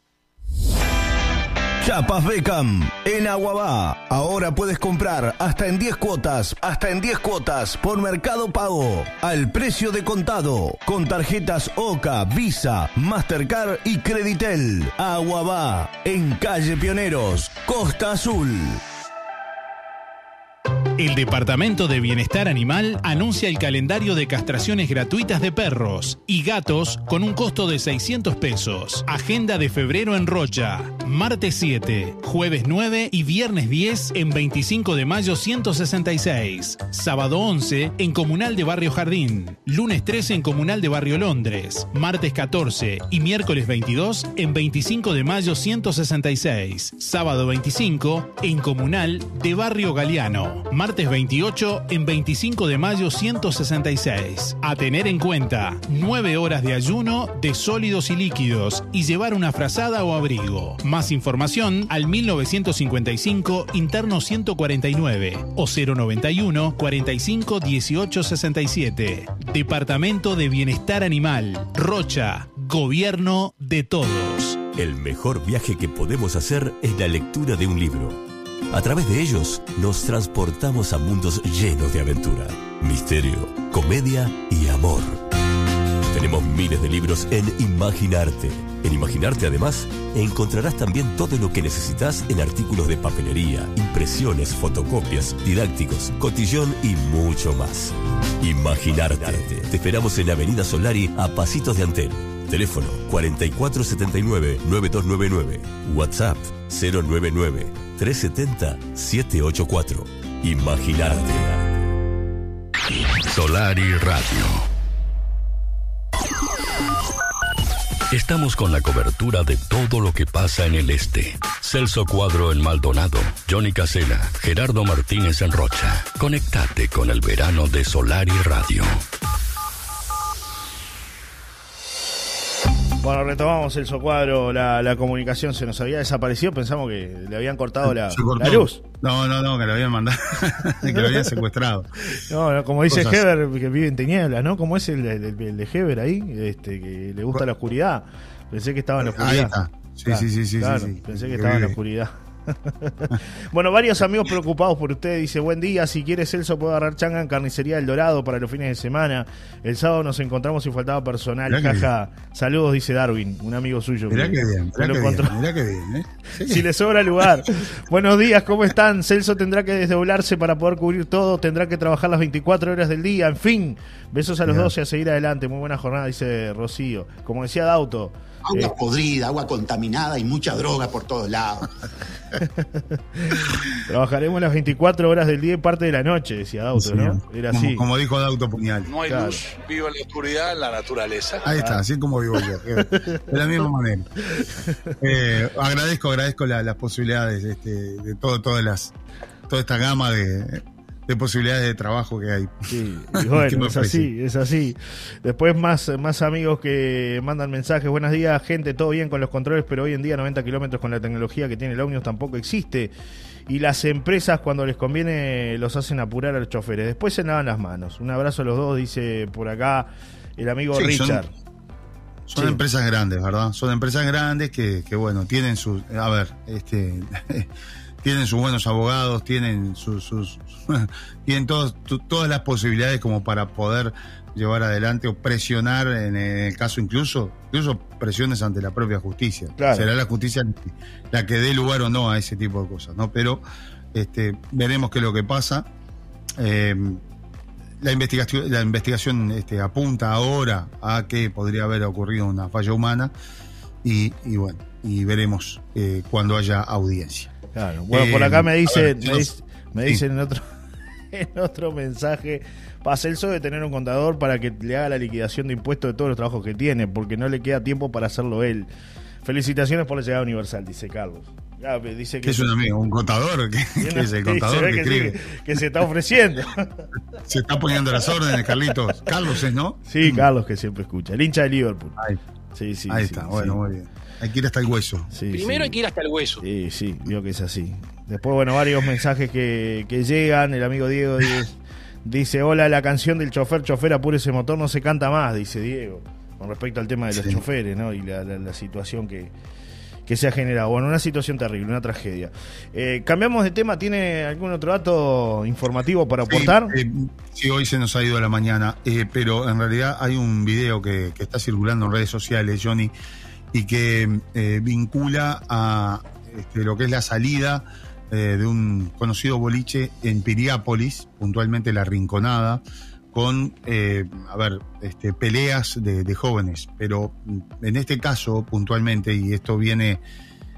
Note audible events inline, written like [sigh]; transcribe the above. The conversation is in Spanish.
Chapas Beckham en Aguabá. Ahora puedes comprar hasta en 10 cuotas, hasta en 10 cuotas por Mercado Pago, al precio de contado, con tarjetas OCA, Visa, Mastercard y Creditel. Aguabá, en calle Pioneros, Costa Azul. El Departamento de Bienestar Animal anuncia el calendario de castraciones gratuitas de perros y gatos con un costo de 600 pesos. Agenda de febrero en Rocha. Martes 7, jueves 9 y viernes 10 en 25 de mayo 166. Sábado 11 en Comunal de Barrio Jardín. Lunes 13 en Comunal de Barrio Londres. Martes 14 y miércoles 22 en 25 de mayo 166. Sábado 25 en Comunal de Barrio Galeano. 28 en 25 de mayo 166. A tener en cuenta, 9 horas de ayuno de sólidos y líquidos y llevar una frazada o abrigo. Más información al 1955 interno 149 o 091 45 18 67. Departamento de Bienestar Animal. Rocha. Gobierno de todos. El mejor viaje que podemos hacer es la lectura de un libro. A través de ellos nos transportamos a mundos llenos de aventura, misterio, comedia y amor. Tenemos miles de libros en Imaginarte. En Imaginarte además encontrarás también todo lo que necesitas en artículos de papelería, impresiones, fotocopias, didácticos, cotillón y mucho más. Imaginarte. Te esperamos en Avenida Solari a Pasitos de Antel. Teléfono 4479-9299. WhatsApp 099-370-784. Imaginarte. Solari Radio. Estamos con la cobertura de todo lo que pasa en el este. Celso Cuadro en Maldonado, Johnny Casela, Gerardo Martínez en Rocha. Conectate con el verano de Solari Radio. Bueno, retomamos el socuadro, la, la comunicación se nos había desaparecido, pensamos que le habían cortado la, luz. No, no, no, que lo habían mandado, [laughs] que lo habían secuestrado. No, no, como dice Cosas. Heber, que vive en tinieblas, ¿no? Como es el, el- el de Heber ahí, este, que le gusta la oscuridad. Pensé que estaba en la Ahí oscuridad. está. Sí, Claro, sí, sí, sí, claro, sí, sí. Pensé que Que estaba en la oscuridad. [laughs] bueno, varios amigos preocupados por usted. Dice, buen día, si quiere Celso puedo agarrar changa en Carnicería El Dorado para los fines de semana. El sábado nos encontramos y faltaba personal. Mirá Jaja. Saludos, dice Darwin, un amigo suyo. Mirá que- que bien, mirá que bien, mirá que bien, ¿eh? [laughs] Sí. Si le sobra lugar. Buenos días, ¿cómo están? Celso tendrá que desdoblarse para poder cubrir todo, tendrá que trabajar las 24 horas del día, en fin. Besos a los Mirá. dos y a seguir adelante. Muy buena jornada, dice Rocío. Como decía Dauto. Agua eh, podrida, agua contaminada y mucha droga por todos lados. [laughs] trabajaremos las 24 horas del día y parte de la noche, decía Dauto, Sí, ¿no? Era como, así. como dijo Dauto Puñal. No hay Claro. luz, vivo en la oscuridad, en la naturaleza. Ahí está, así como vivo yo. eh, De la misma manera. Eh, agradezco, agradezco la- las posibilidades este, de todo, todas las, toda esta gama de, de posibilidades de trabajo que hay. Sí, y [laughs] bueno, es así, es así. Después más, más amigos que mandan mensajes. Buenos días, gente, todo bien con los controles, pero hoy en día 90 kilómetros con la tecnología que tiene el Omnius tampoco existe. Y las empresas cuando les conviene los hacen apurar a los choferes. Después se lavan las manos. Un abrazo a los dos, dice por acá el amigo Sí, son- Richard. Son Sí. empresas grandes, ¿verdad? Son empresas grandes que, que bueno, tienen sus, a ver, este, [laughs] tienen sus buenos abogados, tienen sus, sus [laughs] tienen todos- todas las posibilidades como para poder llevar adelante o presionar, en el caso incluso, incluso presiones ante la propia justicia. Claro. Será la justicia la que dé lugar o no a ese tipo de cosas, ¿no? Pero este, veremos qué es lo que pasa. Eh, la investigación, la investigación este, apunta ahora a que podría haber ocurrido una falla humana y, y bueno, y veremos eh, cuando haya audiencia. Claro. Bueno, Eh, por acá me a dice, ver, me, dice- me sí. dicen en otro, [laughs] en otro mensaje, para Celso de tener un contador para que le haga la liquidación de impuestos de todos los trabajos que tiene, porque no le queda tiempo para hacerlo él. Felicitaciones por la llegada universal, dice Carlos. Ah, dice que ¿Qué es un amigo? ¿Un contador? ¿Qué, qué es el contador que que, escribe? que- que se está ofreciendo. [laughs] Se está poniendo las órdenes, Carlitos. Carlos es, ¿no? Sí, Carlos que siempre escucha. El hincha de Liverpool. Ahí, Sí, sí. ahí sí, está, sí. bueno, muy bien. Hay que ir hasta el hueso. Sí, Primero sí. hay que ir hasta el hueso. Sí, sí, vio que es así. Después, bueno, varios mensajes que, que llegan. El amigo Diego [laughs] dice, dice, hola, la canción del chofer, chofer, apure ese motor, no se canta más, dice Diego. Con respecto al tema de los Sí. choferes, ¿no? Y la, la- la situación que, que se ha generado. Bueno, una situación terrible, una tragedia. Eh, cambiamos de tema, ¿tiene algún otro dato informativo para aportar? Sí, eh, sí, hoy se nos ha ido a la mañana, eh, pero en realidad hay un video que, que está circulando en redes sociales, Johnny, y que eh, vincula a este, lo que es la salida de un conocido boliche en Piriápolis, puntualmente La Rinconada, con, eh, a ver, este, peleas de, de jóvenes. Pero mm, en este caso, puntualmente, y esto viene